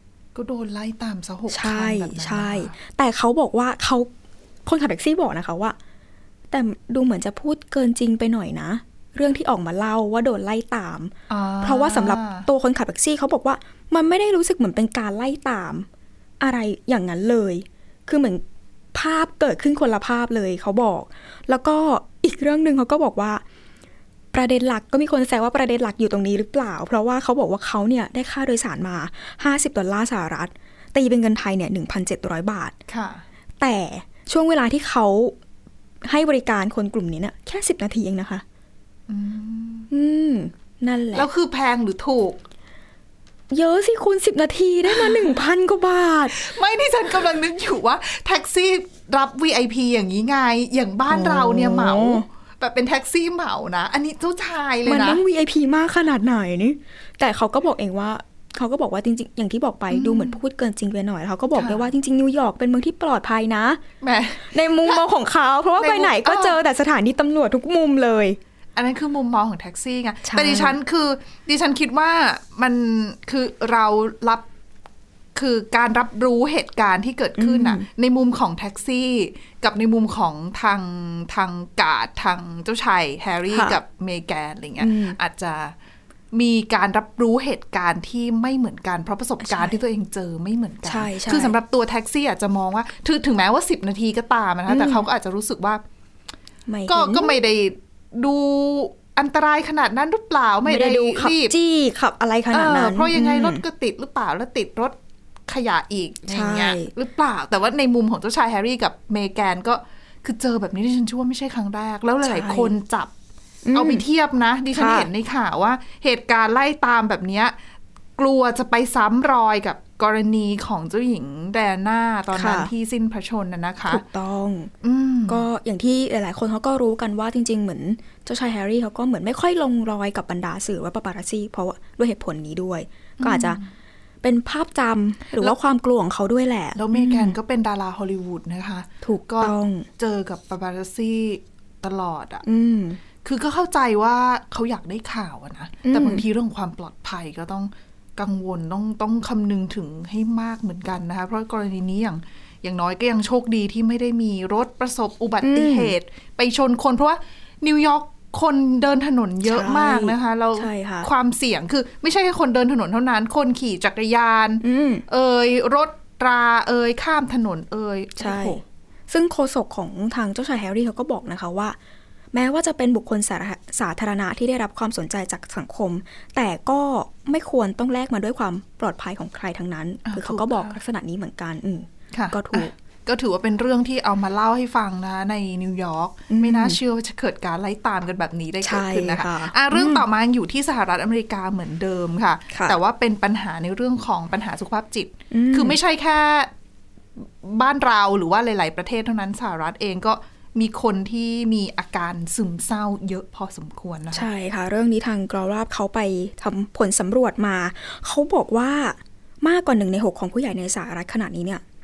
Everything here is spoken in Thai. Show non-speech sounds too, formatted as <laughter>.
ก็โดนไล่ตามซะหกคั ใช่ นแบบนั้นนะคะ ใช่ แต่เขาบอกว่าเขาคนขับแท็กซี่บอกนะคะว่า แต่ดูเหมือนจะพูดเกินจริงไปหน่อยนะ เรื่องที่ออกมาเล่าว่าโดนไล่ตาม อ่ เพราะว่าสำหรับตัวคนขับแท็กซี่เขาบอกว่า มันไม่ได้รู้สึกเหมือนเป็นการไล่ตาม อะไรอย่างนั้นเลย คือเหมือนภาพเกิดขึ้นคนละภาพเลยเขาบอก แล้วก็อีกเรื่องหนึ่งเขาก็บอกว่า ประเด็นหลักก็มีคนแซวว่าประเด็นหลักอยู่ตรงนี้หรือเปล่า เพราะว่าเขาบอกว่าเขาเนี่ยได้ค่าโดยสารมา 50 ดอลลาร์สหรัฐ ตีเป็นเงินไทยเนี่ย 1,700 บาท ค่ะ แต่ช่วงเวลาที่เขาให้บริการคนกลุ่มนี้เนี่ยแค่ 10 นาทีเองนะคะ อืมนั่นแหละ แล้วคือแพงหรือถูก เยอะสิคุณสิบนาทีได้ <laughs> มาหนึ่งพันกว่าบาท ไม่ที่ฉันกำลังนึกอยู่ว่า แท็กซี่รับ VIP อย่างนี้ไง อย่างบ้าน โอ้ เราเนี่ยเหมา แบบเป็นแท็กซี่เหมานะ อันนี้เจ้าชายเลย มัน นะ ต้อง VIP มากขนาดไหนนี่แต่เขาก็บอกเองว่า เขาก็บอกว่าจริงๆ อย่างที่บอกไปดูเหมือนพูดเกินจริงไปหน่อยแล้วเขาก็บอก ค่ะ ด้วยว่าจริงๆนิวยอร์กเป็นเมืองที่ปลอดภัยนะ แหม ในมุมมองของ <laughs> เขา เพราะว่า ในมุม ไปไหนก็ เออ เจอแต่สถานีตำรวจทุกมุมเลย อันนั้นคือมุมมองของแท็กซี่ไง ใช่ แต่ดิฉันคือ ดิฉันคิดว่ามันคือเรารับคือการรับรู้เหตุการณ์ที่เกิดขึ้นน่ะ ในมุมของแท็กซี่ กับในมุมของทางทางกาดทางเจ้าชายแฮร์รี่ ค่ะ กับเมแกนอะไรเงี้ยอาจจะมีการรับรู้เหตุการณ์ที่ไม่เหมือนกัน เพราะประสบการณ์ที่ตัวเองเจอไม่เหมือนกั ใช่ใช่ คือสำหรับตัวแท็กซี่อาจจะมองว่าถึงถึงแม้ว่า 10 นาทีก็ตามนะคะแต่เขาก็อาจจะรู้สึกว่า ไม่ ก็ เห็น ก็ไม่ได้ดูอันตรายขนาดนั้นหรือเปล่าไม่ ไม่ได้ดูขับ รีบ จี้ขับอะไรขนาดนั้ เอน อเพราะยังไงรถก็ติดหรือเปล่าแล้วติดรถขยะอีกอย่างเงี้ย ใช่ หรือเปล่า แต่ว่าในมุมของเจ้าชายแฮร์รี่กับเมแกนก็คือเจอแบบนี้ดิฉันเชื่อว่าไม่ใช่ครั้งแรก แล้วหลายๆคนจับ เอาไปเทียบนะดิฉัน ค่ะ เห็นในข่าวว่า เหตุการณ์ไล่ตามแบบเนี้ยกลัวจะไปซ้ำรอยกับกรณีของเจ้าหญิงแดนน่าตอนนั้นที่สิ้นพระชนน่ะนะคะ ถูกต้อง อืม ก็อย่างที่หลาย ๆ คนเขาก็รู้กันว่าจริง ๆ เหมือนเจ้าชายแฮร์รี่เขาก็เหมือนไม่ค่อยลงรอยกับบรรดาสื่อว่าปาปารัซซี่เพราะว่าด้วยเหตุผลนี้ด้วย ก็อาจจะเป็นภาพจำหรือว่าความกลัวของเขาด้วยแหละ แล้วเมแกนก็เป็นดาราฮอลลีวูดนะคะ ถูกต้อง เจอกับปาปารัสซี่ตลอดอะ่ะ อืม คือก็เข้าใจว่าเขาอยากได้ข่าวอะนะ แต่บางทีเรื่องของความปลอดภัยก็ต้องกังวลต้องต้องคำนึงถึงให้มากเหมือนกันนะคะ เพราะกรณีนี้อย่างอย่างน้อยก็ยังโชคดีที่ไม่ได้มีรถประสบอุบัติเหตุ ไปชนคน เพราะว่านิวยอร์กคนเดินถนนเยอะ ใช่ มากนะคะแล้ว ใช่ค่ะ ความเสี่ยงคือไม่ใช่แค่คนเดินถนนเท่านั้น คนขี่จักรยาน อืม เอ่ยรถตราเอ่ยข้ามถนนเอ่ย ใช่ โอ้โห ซึ่งโฆษกของทางเจ้าชายแฮร์รี่เขาก็บอกนะคะว่า แม้ว่าจะเป็นบุคคลสาธาสาธารณะที่ได้รับความสนใจจากสังคม แต่ก็ไม่ควรต้องแลกมาด้วยความปลอดภัยของใครทั้งนั้น อ่า คือเขาก็บอก ถูกค่ะ ลักษณะนี้เหมือนกันอืม ค่ะ ก็ถูก อ่ะก็ถือว่าเป็นเรื่องที่เอามาเล่าให้ฟังนะในนิวยอร์ก อืม ไม่น่าเชื่อว่าจะเกิดการไล่ตามกันแบบนี้ได้เกิดขึ้นนะคะ ใช่ค่ะ อ่ะเรื่อง อืม ต่อมาอยู่ที่สหรัฐอเมริกาเหมือนเดิมค่ะ ค่ะ แต่ว่าเป็นปัญหาในเรื่องของปัญหาสุขภาพจิต อืม คือไม่ใช่แค่บ้านเราหรือว่าหลาย ๆ ประเทศเท่านั้นสหรัฐเองก็มีคนที่มีอาการซึมเศร้าเยอะพอสมควรนะคะ ใช่ค่ะ เรื่องนี้ทางกรอราบเขาไปทำผลสำรวจมา เขาบอกว่ามากกว่าหนึ่งในหกของผู้ใหญ่ในสหรัฐขณะนี้เนี่ย